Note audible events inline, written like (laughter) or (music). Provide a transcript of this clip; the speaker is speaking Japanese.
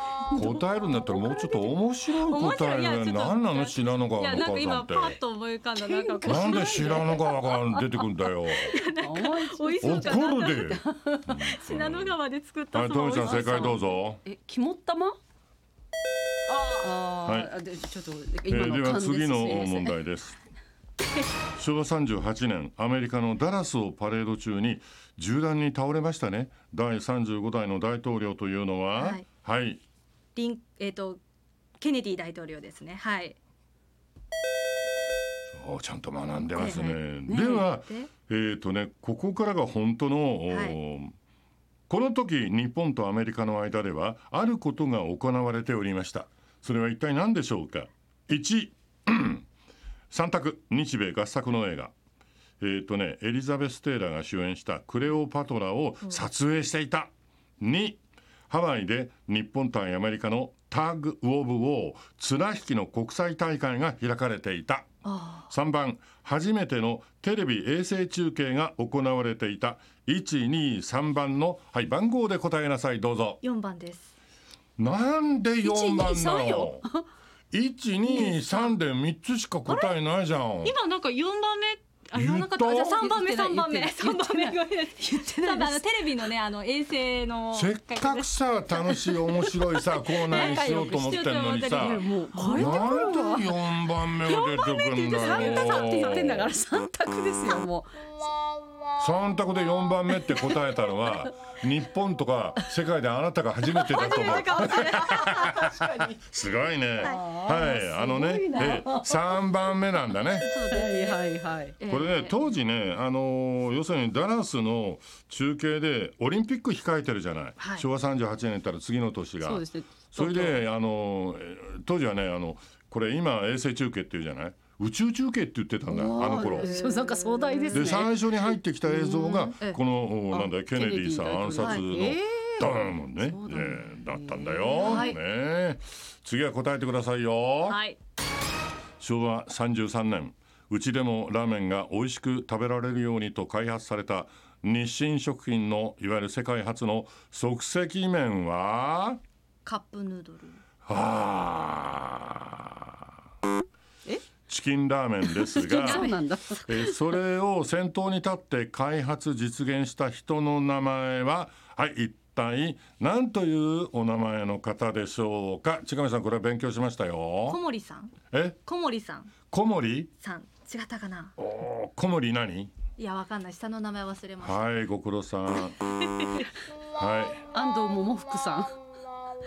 答えるんだったらもうちょっと面白い答え面白いいやちょっねとなんなの知らのかいやのなんか母さん今っパてッと思い浮かんだなんかこうなんで知らのかが出てくんだよおいしそうかな怒るで信濃川で作ったはいトミちゃん正解どうぞえ、肝っ玉。あーあ、で、ちょっと、え今ーではの勘です。次のすいません問。題です昭和38年アメリカのダラスをパレード中に銃弾に倒れましたね第35代の大統領というのはははいい、リンえーっとケネディ大統領ですねはいおちゃんと学んでますはね、ではでえーとねここからが本当の、おーこの時日本とアメリカの間ではあることが行われておりましたそれは一体何でしょうか1 (clears throat) 三択日米合作の映画えーとねエリザベス・テイラーが主演した「クレオパトラ」を撮影していた、2ハワイで日本対アメリカのタッグ・ウォブ・ウォー綱引きの国際大会が開かれていたあ3番初めてのテレビ衛星中継が行われていた123番の、はい、番号で答えなさいどうぞー四番ですなんで4番な123の (laughs) よ123で3つしか答えないじゃん今なんか四番目あ言わなかっ言たったじゃあ三番目言ってない三番目言三番目ごめってないんなさい言ってな多分いであのす。テレビのねあの衛星のせっかくさ楽しい面白いさコーナーにしようと思ってんのに仲さないやんでもう、これ。 4番目が出てくるんだ三択って言ってんだかよら、三択ですよ、も三択で4番目って答えたのは日本とか世界であなたが初めてだと思うすごいね。はい、あのね、すごいなえー三番目なんだね。そうう。はですい、はい、はい。えーこれね、当時ね、あのー要するにダラスの中継でオリンピック控えてるじゃない。はい昭和三十八年ったら次の年が。そうですね。それで、あのーえー当時はね、あの、これ今衛星中継っていうじゃない。宇宙中継って言ってたんだよ、あの頃。 (laughs) そうなんか壮大ですね。で、最初に入ってきた映像がええ、この、おなんだ、あケネディさケネデん暗ィ大殺統の。領ドーンね、そうえだねーだったんだよ。はいね、次は答えてくださいよ。はい昭和33年うちでもラーメンが美味しく食べられるようにと開発された日清食品のいわゆる世界初の即席麺はカップヌードルはあえ (laughs) チキンラーメンですがそうなんだ。えーそれを先頭に立って開発実現した人の名前ははい一体何というお名前の方でしょうか近上さんこれは勉強しました小よ森さんえ小森さん小森さん違ったかなおー小森何いやわかんない下の名前忘れましたはいご苦労さんはい安藤桃福さん。